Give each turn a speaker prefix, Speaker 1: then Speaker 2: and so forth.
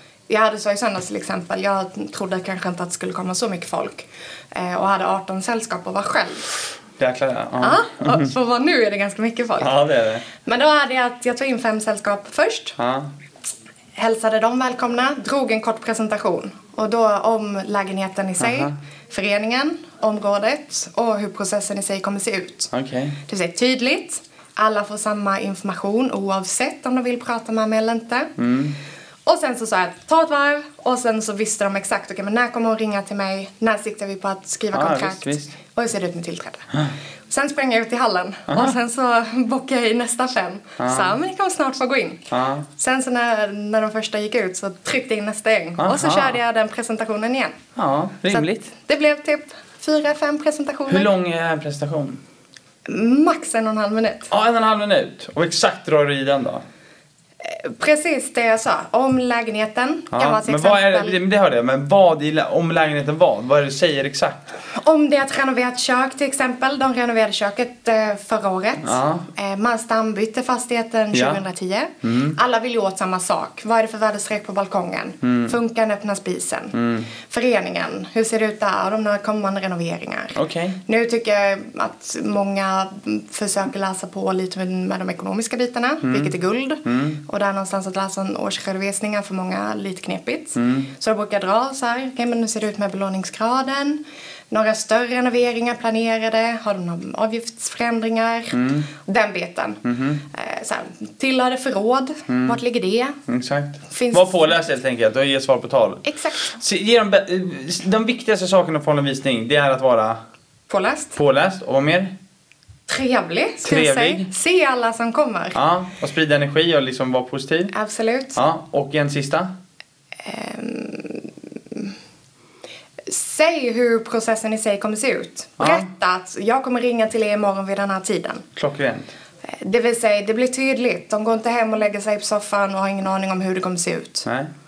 Speaker 1: Jag hade så i söndags till exempel. Jag trodde kanske inte att det skulle komma så mycket folk. Eh, och hade 18 sällskap och var själv.
Speaker 2: Jäklar ja.
Speaker 1: Ja,
Speaker 2: Ja.
Speaker 1: och för vad nu är det ganska mycket folk.
Speaker 2: ja, det är det.
Speaker 1: Men då hade jag att jag tog in fem sällskap först.
Speaker 2: Ja.
Speaker 1: Hälsade dem välkomna, drog en kort presentation. Och då om lägenheten i sig, föreningen, området och hur processen i sig kommer se ut.
Speaker 2: Okej.
Speaker 1: Det är tydligt. Alla får samma information oavsett om de vill prata med mig eller inte.
Speaker 2: Mm.
Speaker 1: Och sen så sa jag ta ett varv och sen så visste de exakt okej men när kommer hon ringa till mig, när siktar vi på att skriva
Speaker 2: Ja,
Speaker 1: kontrakt
Speaker 2: Ah, visst, Ah. visst.
Speaker 1: och hur ser det ut med tillträde. Sen sprang jag ut i hallen och sen så bockade jag i nästa fem.
Speaker 2: Ah.
Speaker 1: Så här, men ni kommer snart få gå in.
Speaker 2: Ja.
Speaker 1: Sen så när, när de första gick ut så tryckte jag in nästa gäng och så
Speaker 2: Aha.
Speaker 1: körde jag den presentationen igen.
Speaker 2: Ja,
Speaker 1: Så att
Speaker 2: rimligt.
Speaker 1: det blev typ fyra, fem presentationer.
Speaker 2: Hur lång är en presentation?
Speaker 1: Max en och en halv minut.
Speaker 2: Ja, en och en halv minut. Och exakt drar du i den då?
Speaker 1: Precis det jag sa, om lägenheten. kan vara
Speaker 2: Ja.
Speaker 1: till
Speaker 2: Men vad är
Speaker 1: exempel,
Speaker 2: det, Mm, det, det hörde jag, men vad i, lä- om lägenheten vad? Vad är det du säger exakt?
Speaker 1: Om det är ett renoverat kök till exempel. De renoverade köket eh, förra året.
Speaker 2: Ja.
Speaker 1: Eh, man stambytte fastigheten
Speaker 2: Ja. Mm.
Speaker 1: 2010. Alla vill ju åt samma sak. Vad är det för väderstreck på balkongen?
Speaker 2: Mm.
Speaker 1: Funkar den öppna spisen? Föreningen, hur ser det ut där? Har de några kommande renoveringar?
Speaker 2: Okej.
Speaker 1: Nu tycker jag att många mm, försöker läsa på lite med, med de ekonomiska bitarna,
Speaker 2: Mm.
Speaker 1: vilket är guld. Och där någonstans att läsa en årsredovisning är för många lite knepigt.
Speaker 2: Mm.
Speaker 1: Så jag brukar dra så här, okej men hur ser det ut med belåningsgraden? Några större renoveringar planerade? Har de några avgiftsförändringar?
Speaker 2: Mm.
Speaker 1: Den biten.
Speaker 2: Mm-hmm.
Speaker 1: Eh, Så här, tillhörde förråd,
Speaker 2: Mm.
Speaker 1: vart ligger det?
Speaker 2: Exakt.
Speaker 1: Finns-
Speaker 2: Var påläst helt enkelt och ge svar på tal.
Speaker 1: Exakt.
Speaker 2: Se- Ge dem be- eh, de viktigaste sakerna från en visning, det är att vara
Speaker 1: Påläst.
Speaker 2: påläst och vad mer?
Speaker 1: Trevlig, ska jag säga.
Speaker 2: Trevlig.
Speaker 1: Se alla som kommer.
Speaker 2: Ja, och sprida energi och liksom vara positiv.
Speaker 1: Absolut.
Speaker 2: Ja, och en sista.
Speaker 1: Säg hur processen i sig kommer se ut. Berätta att jag kommer ringa till er imorgon vid den här tiden.
Speaker 2: Klockrent.
Speaker 1: Eh, Det vill säga, det blir tydligt. De går inte hem och lägger sig på soffan och har ingen aning om hur det kommer se ut.
Speaker 2: Nej.